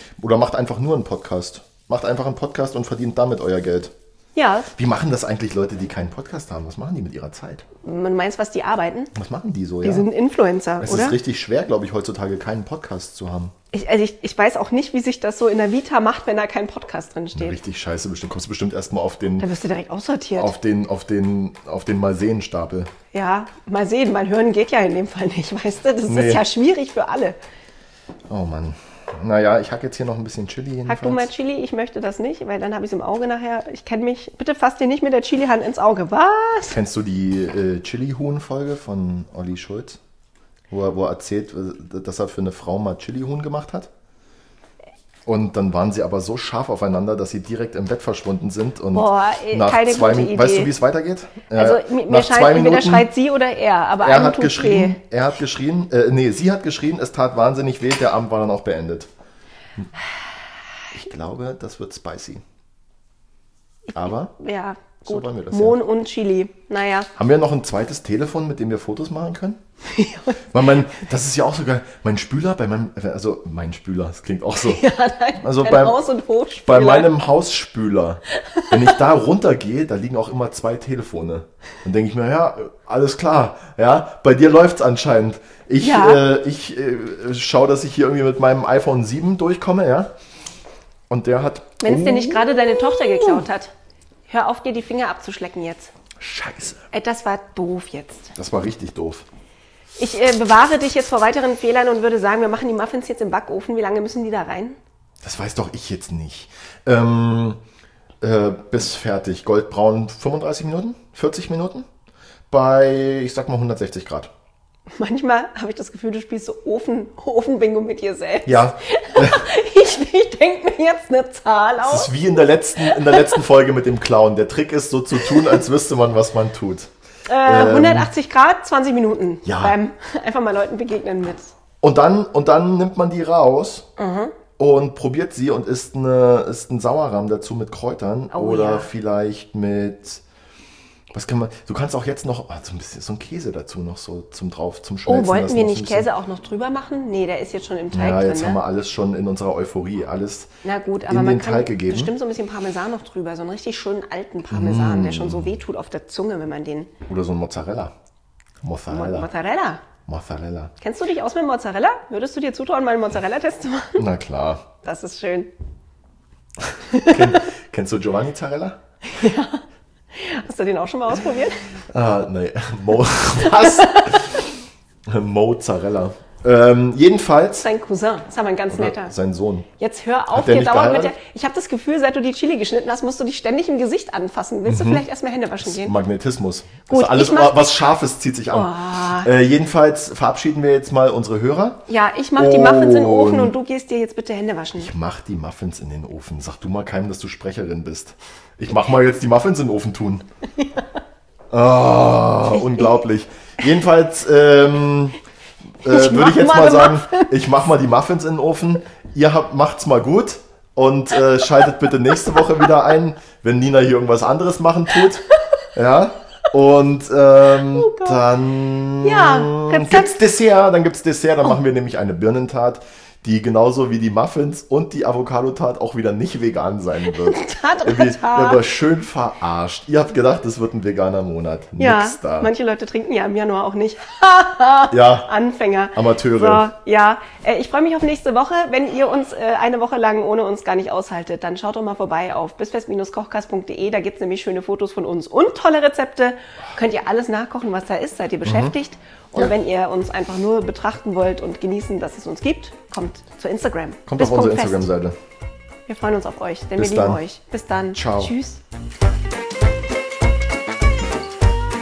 Oder macht einfach nur einen Podcast. Macht einfach einen Podcast und verdient damit euer Geld. Ja, Wie machen das eigentlich Leute, die keinen Podcast haben? Was machen die mit ihrer Zeit? man meint, was die arbeiten. Was machen die so, Die ja? sind Influencer, es oder? ist richtig schwer, glaube ich, heutzutage keinen Podcast zu haben. Ich, also ich, ich weiß auch nicht, wie sich das so in der Vita macht, wenn da kein Podcast drin steht. Richtig scheiße, bestimmt. Kommst du bestimmt erstmal auf Dann den, wirst du direkt aussortiert. auf den, auf den, auf den Mal sehen Stapel. Ja, mal sehen, mal hören geht ja in dem Fall nicht, weißt du? Das Nee. ist ja schwierig für alle. Oh Mann. Naja, ich hack jetzt hier noch ein bisschen Chili Hack du mal jedenfalls. Chili, ich möchte das nicht, weil dann habe ich es im Auge nachher. Ich kenne mich. Bitte fass dir nicht mit der Chili-Hand ins Auge. Was? Kennst du die äh, Chili-Huhn-Folge von Olli Schulz? Wo er, wo er erzählt, äh, dass er für eine Frau mal Chili-Huhn gemacht hat? Und dann waren sie aber so scharf aufeinander, dass sie direkt im Bett verschwunden sind. Und Boah, ey, nach keine zwei gute Minuten. Idee. Weißt du, wie es weitergeht? Ja, Also mir, mir nach scheint, zwei entweder Minuten- schreit sie oder er, aber Er einem hat tut's geschrien, weh. er hat geschrien, äh, nee, sie hat geschrien, es tat wahnsinnig weh, der Abend war dann auch beendet. Ich glaube, das wird spicy. Aber Ja, So gut. wollen wir das, Mohn und Chili. Naja, haben wir noch ein zweites Telefon, mit dem wir Fotos machen können? Weil mein, das ist ja auch so geil. Mein Spüler, bei meinem, also mein Spüler, das klingt auch so. also ein beim, Haus- und Hofspüler. bei meinem Hausspüler, wenn ich da runtergehe, da liegen auch immer zwei Telefone. Dann denke ich mir, ja, alles klar, ja, bei dir läuft's anscheinend. Ich, Ja. äh, ich äh, schaue, dass ich hier irgendwie mit meinem iPhone 7 durchkomme, ja. Und der hat. oh, Wenn es dir nicht gerade deine Tochter geklaut hat. Hör auf, dir die Finger abzuschlecken jetzt. Scheiße. Ey, das war doof jetzt. Das war richtig doof. Ich äh, bewahre dich jetzt vor weiteren Fehlern und würde sagen, wir machen die Muffins jetzt im Backofen. Wie lange müssen die da rein? Das weiß doch ich jetzt nicht. Ähm, äh, bis fertig. Goldbraun 35 Minuten? 40 Minuten? Bei, ich sag mal 160 Grad. Manchmal habe ich das Gefühl, du spielst so Ofen, Ofenbingo mit dir selbst. Ja, Ich, ich denke mir jetzt eine Zahl Das aus. ist wie in der letzten, in der letzten Folge mit dem Clown. Der Trick ist, so zu tun, als wüsste man, was man tut. Äh, 180 Grad, 20 Minuten. ähm, Ja. Beim einfach mal Leuten begegnen mit. Und dann, und dann nimmt man die raus und probiert sie und isst, eine, isst einen Sauerrahm dazu mit Kräutern Oh oder ja. vielleicht mit. Was kann man? Du kannst auch jetzt noch ah, so ein bisschen so einen Käse dazu noch so zum drauf Oh, zum Schmelzen. wollten lassen, wir noch so ein nicht bisschen- Käse auch noch drüber machen? Nee, der ist jetzt schon im Teig Ja, jetzt drin. haben ne? wir alles schon in unserer Euphorie alles Na gut, aber in man den kann Teig gegeben. bestimmt so ein bisschen Parmesan noch drüber. So einen richtig schönen alten Parmesan, der Mm. schon so wehtut auf der Zunge, wenn man den... Oder so ein Mozzarella. Mo- Mozzarella. Mozzarella. Mozzarella. Kennst du dich aus mit Mozzarella? Würdest du dir zutrauen, mal einen Mozzarella-Test zu machen? Na klar. Das ist schön. Kennst du Giovanni Zarella? Hast du den auch schon mal ausprobiert? Ah, nee. Mo Was? Mozzarella. Ähm, jedenfalls Sein Cousin, das ist aber ein ganz netter. sein Sohn. Jetzt hör auf, Hat der dir nicht dauernd mit der. geheiratet? Ich habe das Gefühl, seit du die Chili geschnitten hast, musst du dich ständig im Gesicht anfassen. Willst Mhm. du vielleicht erstmal Hände waschen gehen? Magnetismus. Gut, ist alles, ich mach- was Scharfes zieht sich an. Äh, jedenfalls verabschieden wir jetzt mal unsere Hörer. Ja, ich mache Oh. die Muffins in den Ofen Und- und du gehst dir jetzt bitte Hände waschen. Mach die Muffins in den Ofen. Sag du mal keinem, dass du Sprecherin bist. Ich mach mal jetzt die Muffins in den Ofen tun. Ah, unglaublich. Jedenfalls ähm, äh, würde mach ich jetzt mal mal die sagen, ich mach mal die Muffins in den Ofen. Ihr habt, macht's mal gut und äh, schaltet bitte nächste Woche wieder ein, wenn Nina hier irgendwas anderes machen tut. Ja. Und ähm, Oh Gott. dann Ja, Oh. Rezept. gibt's Dessert, dann gibt's Dessert, dann machen wir nämlich eine Birnentat, die genauso wie die Muffins und die Avocado-Tart auch wieder nicht vegan sein wird. Tat oder Irgendwie, Tat? aber schön verarscht. Ihr habt gedacht, es wird ein veganer Monat. Ja, Nix da. manche Leute trinken ja im Januar auch nicht. Ja, Ah, Anfänger. Amateure. So, ja, Äh, ich freue mich auf nächste Woche. Wenn ihr uns äh, eine Woche lang ohne uns gar nicht aushaltet, dann schaut doch mal vorbei auf bisfest-kochkast.de. Da gibt's nämlich schöne Fotos von uns und tolle Rezepte. Könnt ihr alles nachkochen, was da ist, seid ihr beschäftigt. Und Mhm. Ja. wenn ihr uns einfach nur betrachten wollt und genießen, dass es uns gibt, kommt zu Instagram. Kommt auf unsere Punkt fest. Instagram-Seite. Wir freuen uns auf euch, denn Bis wir lieben dann. euch. Bis dann. Ciao. Tschüss.